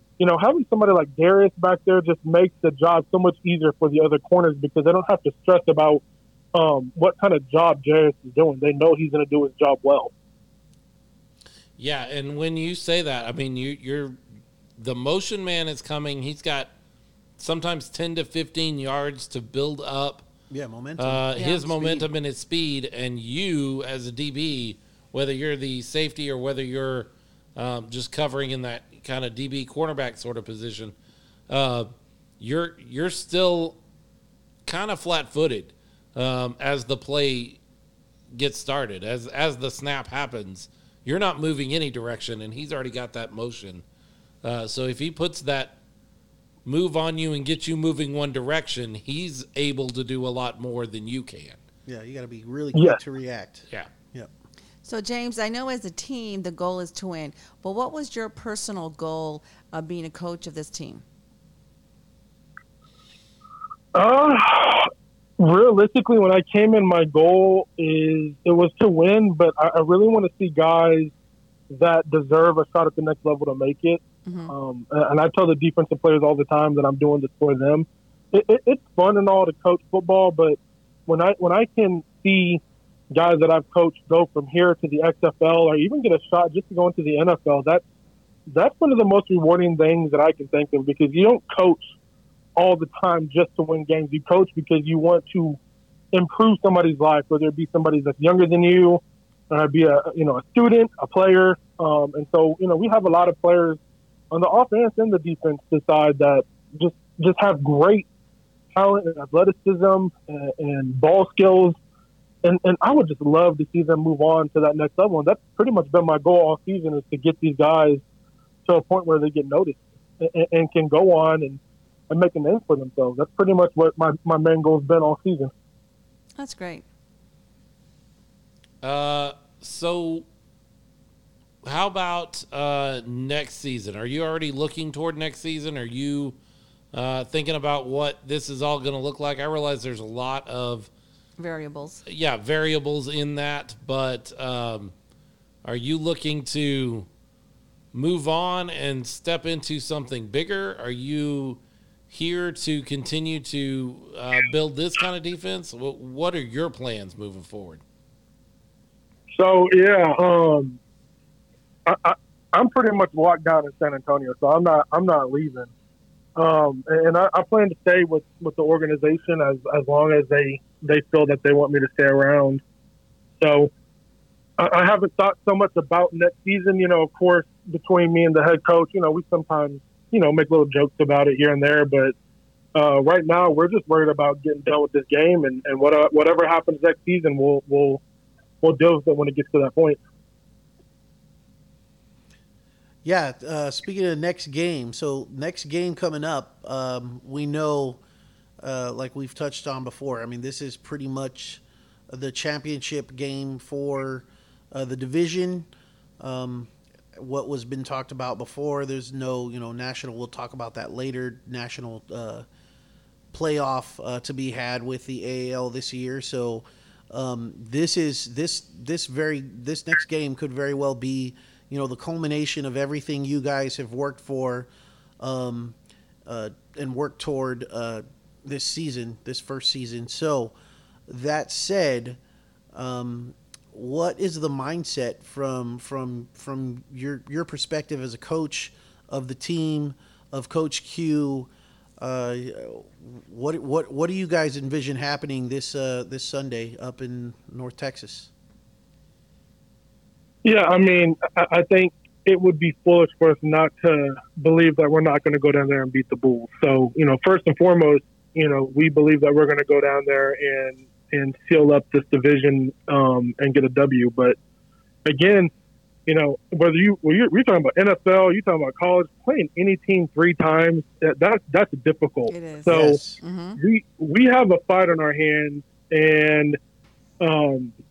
you know, having somebody like Darius back there just makes the job so much easier for the other corners because they don't have to stress about um, what kind of job Darius is doing. They know he's going to do his job well. Yeah, and when you say that, I mean you, are the motion man is coming. He's got sometimes ten to fifteen yards to build up Yeah, momentum. uh, Yeah. his Speed. momentum and his speed, and you as a DB, whether you're the safety or whether you're um, just covering in that kind of DB cornerback sort of position, uh, you're you're still kind of flat-footed um, as the play gets started. As as the snap happens, you're not moving any direction, and he's already got that motion. Uh, so if he puts that move on you and get you moving one direction, he's able to do a lot more than you can. yeah, you got to be really quick Yeah. to react. Yeah. Yep. So, James, I know as a team the goal is to win, but what was your personal goal of being a coach of this team? Uh, realistically, when I came in, my goal is it was to win, but I, I really want to see guys that deserve a shot at the next level to make it. Mhm. Um, and and I tell the defensive players all the time that I'm doing this for them. It, it, it's fun and all to coach football, but when I when I can see guys that I've coached go from here to the XFL or even get a shot just to go into the NFL, that's that's one of the most rewarding things that I can think of because you don't coach all the time just to win games. You coach because you want to improve somebody's life, whether it be somebody that's younger than you, uh, be a you know a student, a player. Um, and so you know we have a lot of players on the offense and the defense decide that just just have great talent and athleticism and, and ball skills. And, and I would just love to see them move on to that next level. And that's pretty much been my goal all season is to get these guys to a point where they get noticed and, and can go on and, and make a name for themselves. That's pretty much what my, my main goal has been all season. That's great. Uh, so, how about uh, next season? Are you already looking toward next season? Are you uh, thinking about what this is all going to look like? I realize there's a lot of Variables. yeah variables in that, but um, are you looking to move on and step into something bigger? Are you here to continue to uh, build this kind of defense? What, what are your plans moving forward? So yeah, um, I, I, I'm pretty much locked down in San Antonio, so I'm not I'm not leaving. Um, and I, I plan to stay with, with the organization as, as long as they, they feel that they want me to stay around. So I, I haven't thought so much about next season. You know, of course, between me and the head coach, you know, we sometimes you know make little jokes about it here and there, but uh, right now we're just worried about getting done with this game and, and what, uh, whatever happens next season, we'll we'll we'll deal with it when it gets to that point. Yeah, uh, speaking of next game, so next game coming up, um, we know, uh, like we've touched on before, I mean, this is pretty much the championship game for uh, the division. Um, what was been talked about before, there's no, you know, national, we'll talk about that later, national uh, playoff uh, to be had with the AAL this year. So um, this is this this very this next game could very well be you know the culmination of everything you guys have worked for um, uh, and worked toward uh, this season, this first season. So that said. Um, what is the mindset from from from your your perspective as a coach of the team of Coach Q? Uh, what what what do you guys envision happening this uh, this Sunday up in North Texas? Yeah, I mean, I, I think it would be foolish for us not to believe that we're not going to go down there and beat the Bulls. So, you know, first and foremost, you know, we believe that we're going to go down there and and seal up this division um, and get a W. But again, you know, whether you well, you're, you're talking about NFL, you're talking about college, playing any team three times that, that that's difficult. It is. So- Yes. hmm we we have a fight on our hands, and um,